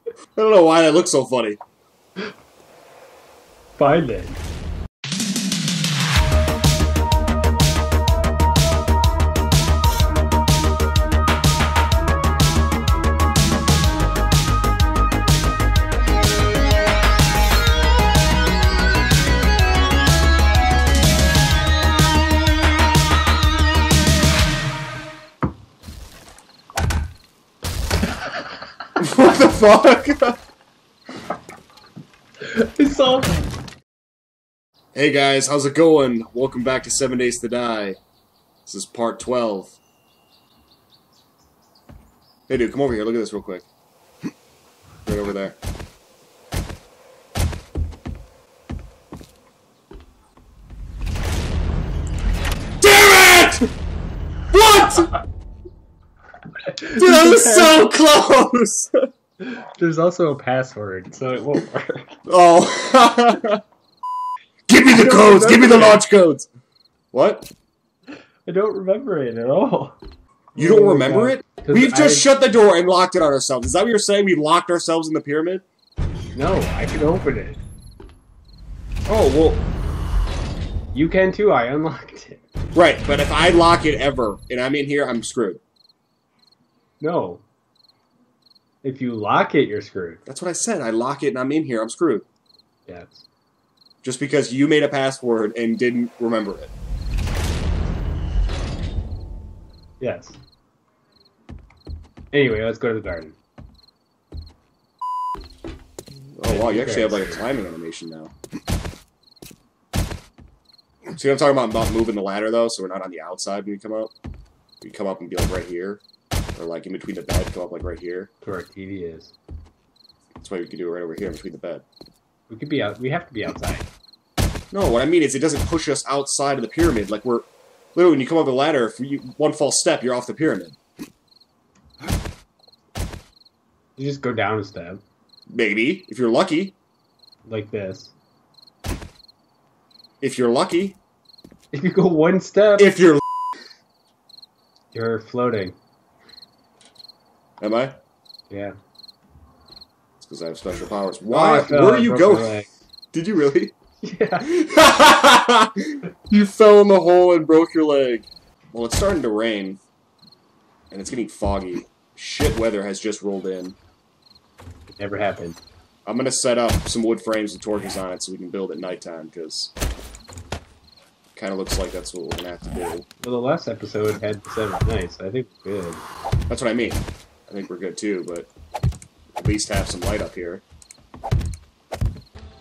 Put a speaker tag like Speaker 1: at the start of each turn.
Speaker 1: don't know why that looks so funny.
Speaker 2: Find it.
Speaker 1: Fuck?
Speaker 2: I saw
Speaker 1: hey guys, how's it going? Welcome back to Seven Days to Die. This is part 12. Hey dude, come over here, look at this real quick. Right over there. Damn it! What? Dude, I was so close!
Speaker 2: There's also a password, so it won't work.
Speaker 1: Oh. give me the codes! Give me the launch codes! What?
Speaker 2: I don't remember it at all.
Speaker 1: You don't
Speaker 2: Oh
Speaker 1: remember
Speaker 2: God.
Speaker 1: it? We've just
Speaker 2: I-
Speaker 1: shut the door and locked it on ourselves. Is that what you're saying? We locked ourselves in the pyramid?
Speaker 2: No, I can open it.
Speaker 1: Oh, well,
Speaker 2: You can too. I unlocked it.
Speaker 1: right, but if I lock it ever and I'm in here, I'm screwed.
Speaker 2: No. If you lock it, you're screwed.
Speaker 1: That's what I said. I lock it and I'm in here, I'm screwed.
Speaker 2: Yes.
Speaker 1: Just because you made a password and didn't remember it.
Speaker 2: Yes. Anyway, let's go to the garden.
Speaker 1: Oh, wow, you actually have like a climbing animation now. See what I'm talking about? About moving the ladder, though, so we're not on the outside when we come up? We come up and be like right here. Or like in between the bed, go up like right here.
Speaker 2: To where our TV is.
Speaker 1: That's why we could do it right over here in between the bed.
Speaker 2: We could be out. We have to be outside.
Speaker 1: No, what I mean is it doesn't push us outside of the pyramid. Like we're literally when you come up the ladder, if you one false step, you're off the pyramid.
Speaker 2: You just go down a step
Speaker 1: Maybe if you're lucky.
Speaker 2: like this.
Speaker 1: If you're lucky.
Speaker 2: If you go one step,
Speaker 1: If you're
Speaker 2: you're floating.
Speaker 1: Am I?
Speaker 2: Yeah.
Speaker 1: It's because I have special powers.
Speaker 2: Oh,
Speaker 1: Why?
Speaker 2: Fell,
Speaker 1: Where are you going? Did you really?
Speaker 2: Yeah.
Speaker 1: you fell in the hole and broke your leg. Well, it's starting to rain, and it's getting foggy. Shit weather has just rolled in.
Speaker 2: It never happened.
Speaker 1: I'm gonna set up some wood frames and torches on it so we can build at nighttime, because kind of looks like that's what we're gonna have to do.
Speaker 2: Well, the last episode had seven nights. I think we're good.
Speaker 1: That's what I mean. I think we're good too, but at least have some light up here.